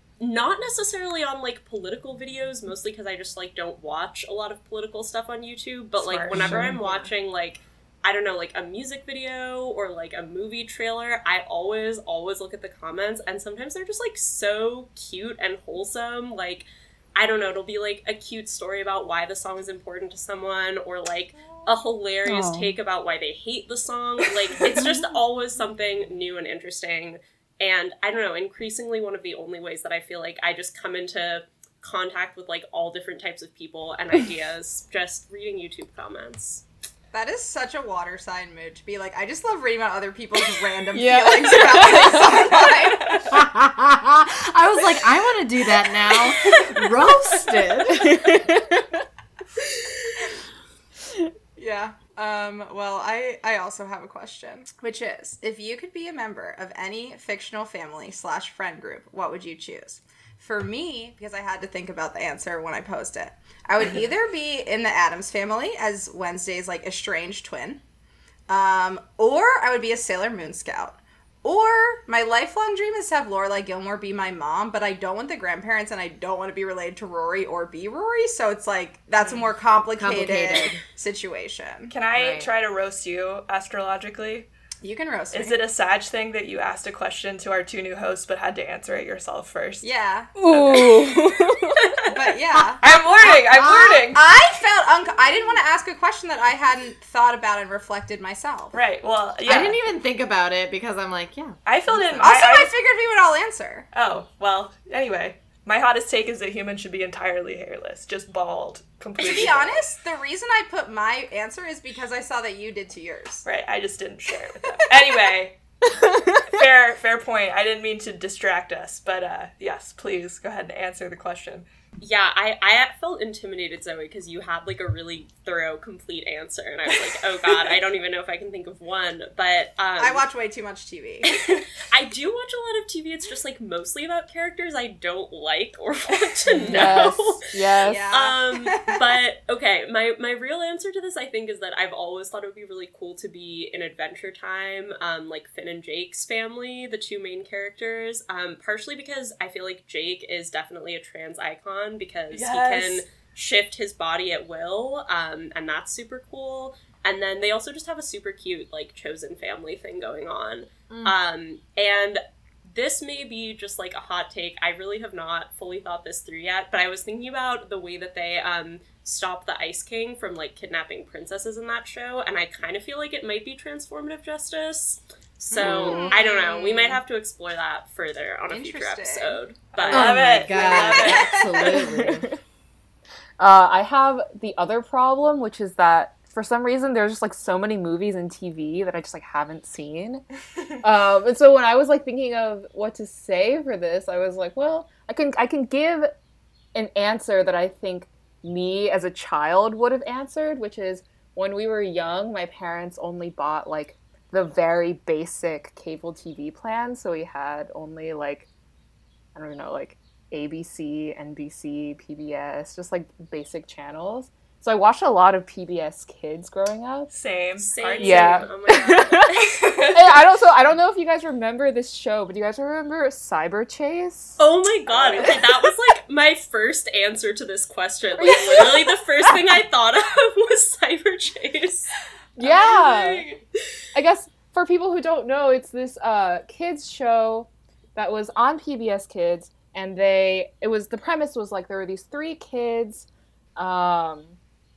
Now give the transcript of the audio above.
not necessarily on like political videos, mostly because I just like don't watch a lot of political stuff on YouTube. But like whenever I'm watching like I don't know, like a music video or like a movie trailer, I always, always look at the comments, and sometimes they're just like so cute and wholesome. Like, I don't know, it'll be like a cute story about why the song is important to someone, or like a hilarious Aw. take about why they hate the song. Like, it's just always something new and interesting. And I don't know, increasingly one of the only ways that I feel like I just come into contact with like all different types of people and ideas just reading YouTube comments. That is such a water sign mood to be like. I just love reading about other people's random Yeah. feelings about. I was like, I want to do that now. Roasted. Yeah. Um, well, I, I also have a question, which is if you could be a member of any fictional family slash friend group, what would you choose? For me, because I had to think about the answer when I posed it, I would either be in the Addams family as Wednesday's like estranged twin, um, or I would be a Sailor Moon Scout. Or my lifelong dream is to have Lorelai Gilmore be my mom, but I don't want the grandparents and I don't want to be related to Rory or be Rory. So it's like that's a more complicated, Complicated. situation. Can I Right. try to roast you astrologically? You can roast Is me. it a Sag thing that you asked a question to our two new hosts but had to answer it yourself first? Yeah, Ooh. but yeah. I'm learning. I'm learning. I felt unco- I didn't want to ask a question that I hadn't thought about and reflected myself. right. Well, yeah. I didn't even think about it because I'm like, yeah. I filled in. Also, I, I, figured we would all answer. Oh well. Anyway, my hottest take is that humans should be entirely hairless, just bald, completely. To be honest, the reason I put my answer is because I saw that you did to yours. Right. I just didn't share it with them. anyway. fair fair point. I didn't mean to distract us, but uh yes, please go ahead and answer the question. Yeah, I, I felt intimidated, Zoe, because you had like a really thorough, complete answer, and I was like, oh god, I don't even know if I can think of one. But um, I watch way too much TV. I do watch a lot of TV. It's just like mostly about characters I don't like or want to know. Yes. Yes. Yeah. um, but okay, my my real answer to this, I think, is that I've always thought it would be really cool to be in Adventure Time, um, like Finn and Jake's family, the two main characters. Um, partially because I feel like Jake is definitely a trans icon because Yes. he can shift his body at will, um, and that's super cool. And then they also just have a super cute like chosen family thing going on. Um, and this may be just like a hot take. I really have not fully thought this through yet, but I was thinking about the way that they um stop the Ice King from like kidnapping princesses in that show, and I kind of feel like it might be transformative justice. So Mm. I don't know. We might have to explore that further on a future episode. I But love oh my it. god, absolutely. Uh, I have the other problem, which is that for some reason there's just like so many movies and TV that I just like haven't seen. um, and so when I was like thinking of what to say for this, I was like, well, I can I can give an answer that I think me as a child would have answered, which is when we were young, my parents only bought like the very basic cable TV plan, so we had only like I don't know, like ABC, NBC, PBS, just like basic channels. So I watched a lot of PBS Kids growing up. Same. same, Yeah. same. Oh my god. I don't so I don't know if you guys remember this show, but do you guys remember Cyberchase? Oh my god, okay, that was like my first answer to this question. Like literally the first thing I thought of was Cyberchase. Yeah. Amazing. I guess for people who don't know, it's this uh, kids show that was on PBS Kids, and they it was the premise was like there were these three kids, um,